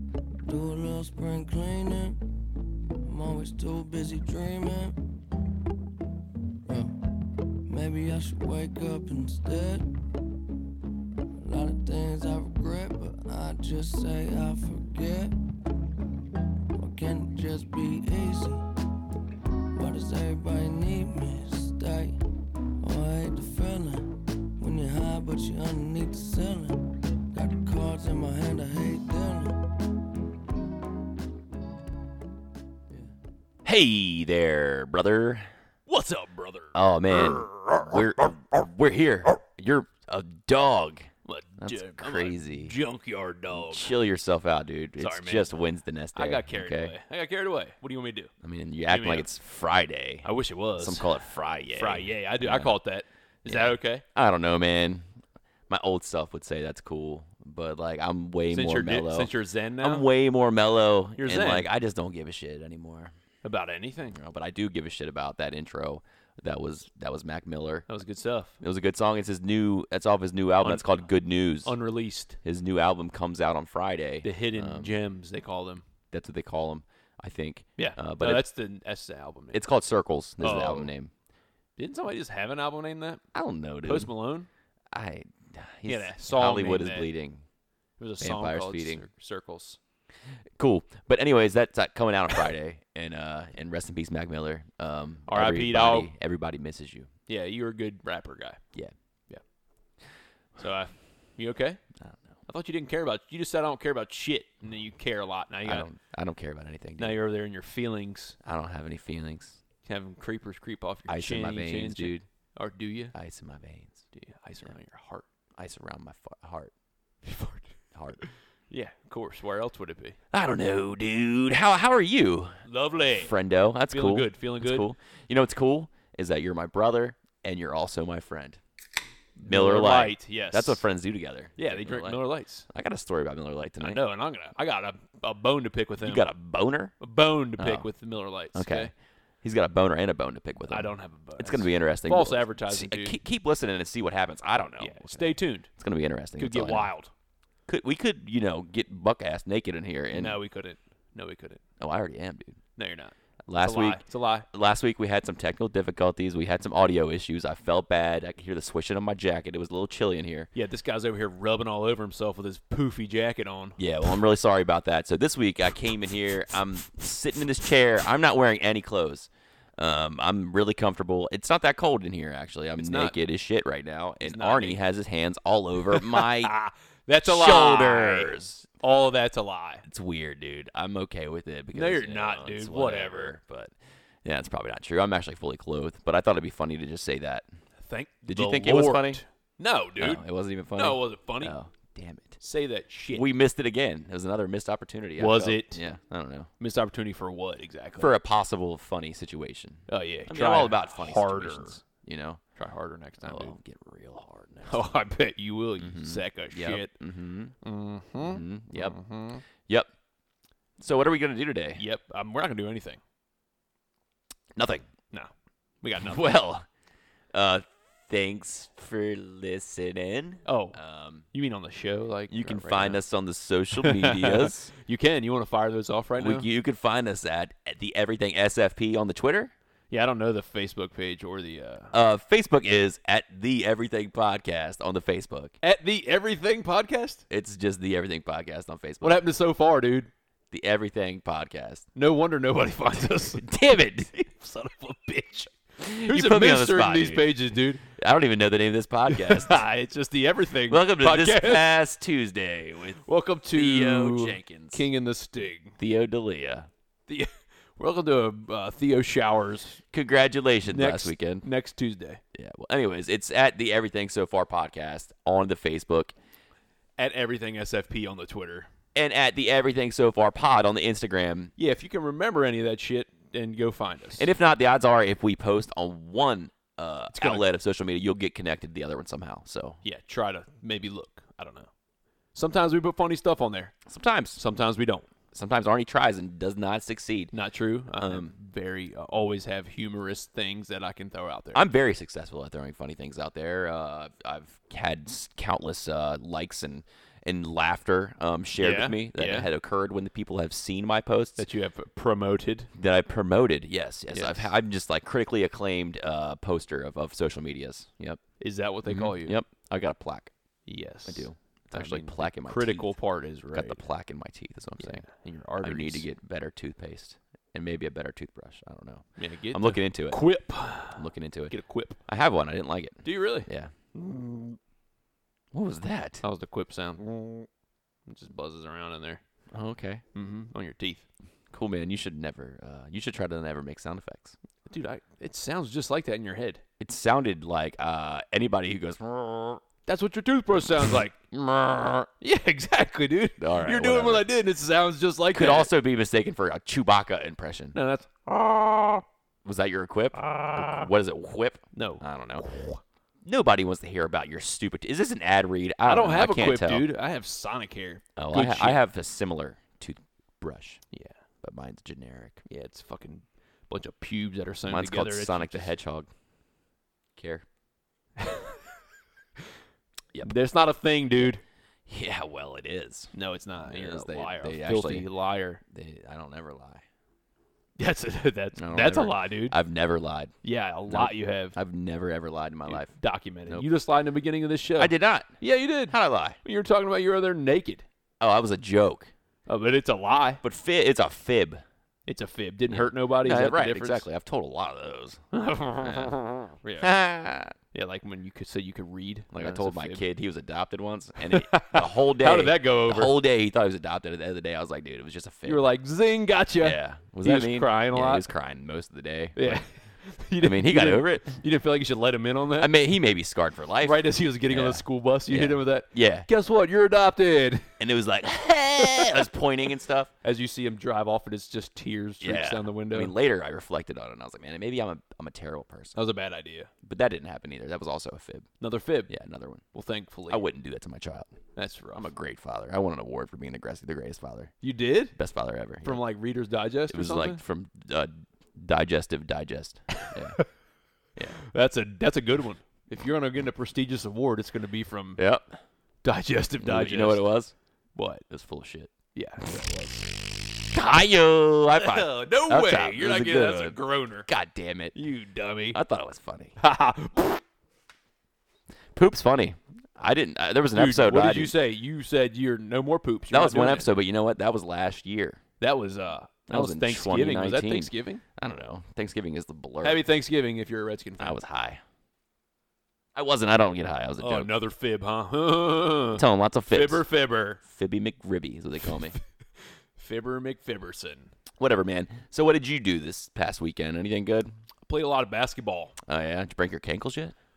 Do a little spring cleaning. I'm always too busy dreaming. Yeah. Maybe I should wake up instead. A lot of things I regret, but I just say I forget. Why can't it just be easy? Why does everybody need me to stay? Oh, I hate the feeling when you're high, but you're underneath the ceiling. Got the cards in my hand, I hate dealing. Hey there, brother. What's up, brother? Oh man, we're we're here. You're a dog. What, That's dude, I'm a crazy. junkyard dog. Chill yourself out, dude. It's Sorry, man. just Wednesday nest day. I got carried okay? away. I got carried away. What do you want me to do? I mean, you act me like a- it's Friday. I wish it was. Some call it Friday. Fry, yeah, I do. I call it that. Is that okay? I don't know, man. My old stuff would say that's cool, but like I'm way Since more you're di- mellow. since you're zen now I'm way more mellow, You're and zen. like I just don't give a shit anymore. about anything. You know, but I do give a shit about that intro. That was that was Mac Miller. That was good stuff. It was a good song. It's his new. That's off his new album. It's called Good News. Unreleased. his new album comes out on Friday. The hidden Um, gems they call them. that's what they call him, I think. Yeah, Uh, but but it- that's the that's the album name. it's called Circles. Is the Oh. album name? Didn't somebody just have an album named that? I don't know, dude. Post Malone. I. He's, had a song Hollywood is named that. bleeding. It was a Vampires song called Feeding. Cir- Circles. Cool. But anyways, that's uh, coming out on Friday, and uh, and rest in peace, Mac Miller. Um, R.I.P., dog. Everybody, everybody misses you. Yeah, you're a good rapper guy. Yeah. So, uh, you okay? I don't know. I thought you didn't care about. You just said I don't care about shit, and then you care a lot. Now you I got, don't. I don't care about anything. now dude. you're over there in your feelings, I don't have any feelings. having creepers creep off your Ice chin, in my chin, veins, chin. dude. Or do you? Ice in my veins. Do you ice around your heart? Ice around my fu- heart. Heart. yeah, of course. Where else would it be? I don't know, dude. How how are you, Lovely. friendo? That's Feeling cool. good, feeling That's good. Cool. You know what's cool is that you're my brother and you're also my friend. Miller, Miller Lite. Lite, yes. That's what friends do together. yeah, they drink Miller Lights. I got a story about Miller Lite tonight. I know, and I'm gonna. I got a, a bone to pick with them. You got a boner? a bone to pick Oh. with the Miller Lights. Okay. He's got a boner and a bone to pick with him. I don't have a bone. It's going to be interesting. false We'll- advertising, see- dude. keep, keep listening and see what happens. I don't know. Yeah, stay tuned. It's going to be interesting. Could that's all get I know. wild. Could we could you know get buck ass naked in here? And No, we couldn't. No, we couldn't. oh, I already am, dude. No, you're not. Last it's a week, lie. It's a lie. last week we had some technical difficulties. We had some audio issues. I felt bad. I could hear the swishing of my jacket. It was a little chilly in here. Yeah, this guy's over here rubbing all over himself with his poofy jacket on. Yeah, well, I'm really sorry about that. So this week I came in here. I'm sitting in this chair. I'm not wearing any clothes. Um, I'm really comfortable. It's not that cold in here, actually. I'm not. naked as shit right now, and not, Arnie dude. has his hands all over my That's a lie. shoulders. All that's a lie. It's weird, dude. I'm okay with it because you're you not, know, it's dude. Whatever. But yeah, it's probably not true. I'm actually fully clothed, but I thought it'd be funny to just say that. Thank. Did you the think it was Lord. funny? No, dude. No, it wasn't even funny. No, it wasn't funny. Oh, damn it. Say that shit. We missed it again. It was another missed opportunity. I Was felt. it? Yeah, I don't know. missed opportunity for what exactly? For a possible funny situation. oh I yeah, mean, try I'm all about funny harder. situations. You know, Try harder next time, dude. I'll get real hard now. Oh, I bet you will, you sack of Mm-hmm. Yep. shit. Mm-hmm. Mm-hmm. Yep. Yep. So what are we gonna do today? Yep, um, we're not gonna do anything. Nothing. No, we got nothing. Well, uh, thanks for listening. oh, Um, you mean on the show? Like uh, you can right find now? us on the social medias. You can. You want to fire those off right we, now? you can find us at, at the Everything SFP on the Twitter. yeah, I don't know the Facebook page or the uh, Uh, Facebook is at the Everything Podcast on the Facebook. at the Everything Podcast. It's just the Everything Podcast on Facebook. What happened to so far, dude? The Everything Podcast. No wonder nobody finds us. Damn it! Son of a bitch. Who's put me on the administering spot, these dude. pages, dude? Ah, I don't even know the name of this podcast. it's just the everything. Welcome to this podcast. past Tuesday with Welcome to Theo Jenkins. King and the Sting. Theo D'Elia. The welcome to uh, Theo Showers Congratulations next last weekend. next Tuesday Yeah. Well, anyways, it's at the Everything So Far podcast on the Facebook at everything SFP on the Twitter. and at the Everything So Far pod on the Instagram. Yeah, if you can remember any of that shit, then go find us. And if not, the odds are if we post on one uh, gonna- outlet of social media, you'll get connected to the other one somehow. So yeah, try to maybe look. I don't know. Sometimes we put funny stuff on there. sometimes, Sometimes we don't. sometimes Arnie tries and does not succeed. Not true. Um, I'm very uh, always have humorous things that I can throw out there. I'm very successful at throwing funny things out there. Uh, I've had s- countless uh, likes and and laughter um, shared Yeah, with me that yeah. had occurred when the people have seen my posts that you have promoted. that I promoted. Yes, yes, I've, Yes. ha- I'm just like critically acclaimed uh, poster of, of social medias. Yep, Is that what they call you? yep. I got a plaque. Yes, I do. It's Mm-hmm. I actually mean, the plaque in my critical Teeth. part is right. Got the plaque in my teeth. Is what I'm saying. in your I arteries. need to get better toothpaste and maybe a better toothbrush. I don't know. Yeah, get I'm the looking into it. Quip. I'm looking into it. Get a quip. I have one. I didn't like it. Do you really? Yeah. Mm. What was that? How's the quip sound? It just buzzes around in there. Oh, okay. Mm-hmm. On your teeth, Cool, man. You should never. Uh, you should try to never make sound effects. dude. I, it sounds just like that in your head. It sounded like uh, anybody who goes. "Mrrr, That's what your toothbrush sounds like. mrrr," yeah, exactly, dude. All right, You're doing what whatever. I did, and it sounds just like Could that. also be mistaken for a Chewbacca impression. no, that's Was that your equip? Uh. what is it? Whip? no. I don't know. Nobody wants to hear about your stupid. Is this an ad read? I I don't, don't know. have I a can't quip, tell. dude. I have Sonic hair. Oh, I, Good ha- shit. I have a similar toothbrush, Yeah, but mine's generic. yeah. It's fucking bunch of pubes that are sewn Mine's together. called It's Sonic the just- Hedgehog. Care? That's not a thing, dude. Yeah, well, it is. No, it's not. It You're is. a They- liar. they a filthy actually- liar. They, I don't ever lie. That's a, that's I don't that's ever- a lie, dude. I've never lied. yeah, a lot you have I've never ever lied in my dude, life. documented. Nope. You just lied in the beginning of this show. I did not. Yeah, you did. How'd I lie? You were talking about you were there naked. Oh, that was a joke. Oh, but it's a lie. But fi- it's a fib. It's a fib. Didn't hurt nobody. No, Is that the right, difference? exactly. Uh-huh. I've told a lot of those. yeah. like yeah, like when you could say you could read. I That's a told my fib. kid he was adopted once, and it, the whole day. How did that go over? The whole day he thought he was adopted. At the end of the day, I was like, dude, it was just a fib. You were like, zing, gotcha. yeah. Was He that was mean? crying a yeah, lot. He was crying most of the day. Yeah. Like, You I didn't- mean, he you got didn't- over it. You didn't feel like you should let him in on that? I mean, he may be scarred for life. right as he was getting on the Yeah. school bus, you hit Yeah. him with that. Yeah. Guess what? You're adopted. And it was like, I was pointing and stuff. As you see him drive off, and it's just tears streaks Yeah. down the window. I mean, later I reflected on it and I was like, man, maybe I'm a, I'm a terrible person. that was a bad idea. But that didn't happen either. That was also a fib. Another fib. Yeah, another one. Well, thankfully, I wouldn't do that to my child. that's rough. I'm a great father. I won an award for being the greatest, the greatest father, you did best father ever. from yeah. like Reader's Digest. it or was something? like from uh, digestive digest. Yeah. That's a that's a good one. If you're gonna get a prestigious award, it's gonna be from yep. Digestive Digest. You know what it was? What? It was full of shit. Yeah. Hiyo! High five. no That's a- that's a good one. groaner. God damn it! You dummy. I thought it was funny. Dude, Poop's funny. I didn't. Uh, there was an episode. what where I did you didn't- say? You said you're no more poops. You're That not was one doing it. episode, but you know what? That was last year. That was uh that, That was was, in Thanksgiving. Was that 2019. Thanksgiving? I don't know. Thanksgiving is the blur. Happy Thanksgiving if you're a Redskin fan. I was high. I wasn't. I don't get high. I was a oh, joke. another fib, huh? Telling lots of fibs. fibber fibber. Fibby McRibby is what they call me. Fibber McFibberson. Whatever, man. So, what did you do this past weekend? Anything good? Played a lot of basketball. Oh yeah, did you break your ankles yet?